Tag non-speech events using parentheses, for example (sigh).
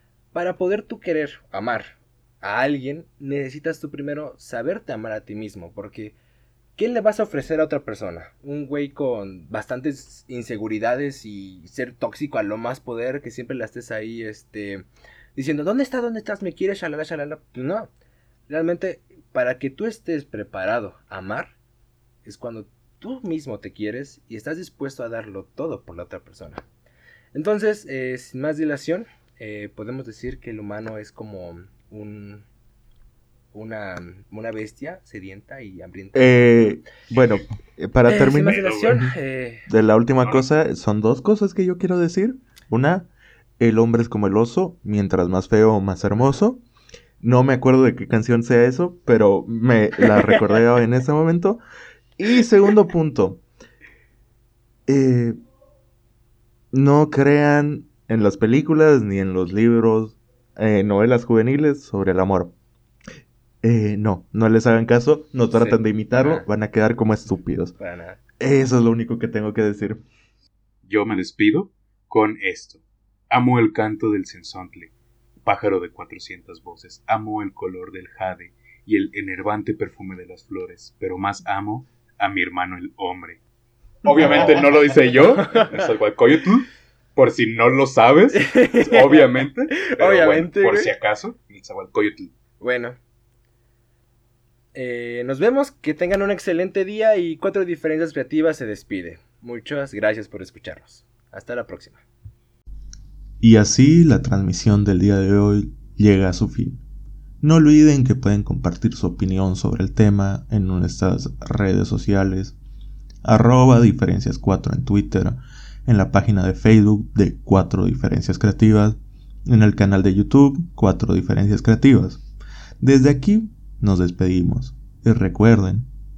para poder tú querer amar a alguien, necesitas tú primero saberte amar a ti mismo, porque ¿qué le vas a ofrecer a otra persona? Un güey con bastantes inseguridades y ser tóxico a lo más poder, que siempre la estés ahí, este, diciendo, ¿dónde está? ¿Dónde estás? ¿Me quieres? Shalala, shalala. Pues no. Realmente, para que tú estés preparado a amar, es cuando tú mismo te quieres y estás dispuesto a darlo todo por la otra persona. Entonces, eh, sin más dilación, eh, podemos decir que el humano es como un una, una bestia sedienta y hambrienta. Eh, bueno, para Eh, terminar, de la última cosa, son dos cosas que yo quiero decir. Una, el hombre es como el oso, mientras más feo, más hermoso. No me acuerdo de qué canción sea eso, pero me la (laughs) recordé en ese momento. Y segundo punto, eh, no crean en las películas ni en los libros, eh, novelas juveniles sobre el amor. Eh, no, no les hagan caso, no traten Sí. de imitarlo, van a quedar como estúpidos. Eso es lo único que tengo que decir. Yo me despido con esto. Amo el canto del censontle, pájaro de cuatrocientas voces. Amo el color del jade y el enervante perfume de las flores, pero más amo a mi hermano el hombre. Obviamente no lo dice yo, es por si no lo sabes, (laughs) obviamente. Obviamente, bueno, por si acaso, Nezahualcóyotl. Bueno. Eh, nos vemos, que tengan un excelente día y Cuatro Diferencias Creativas se despide. Muchas gracias por escucharnos. Hasta la próxima. Y así la transmisión del día de hoy llega a su fin. No olviden que pueden compartir su opinión sobre el tema en nuestras redes sociales, arroba diferencias 4 en Twitter, en la página de Facebook de 4 diferencias creativas, en el canal de YouTube 4 diferencias creativas. Desde aquí nos despedimos y recuerden,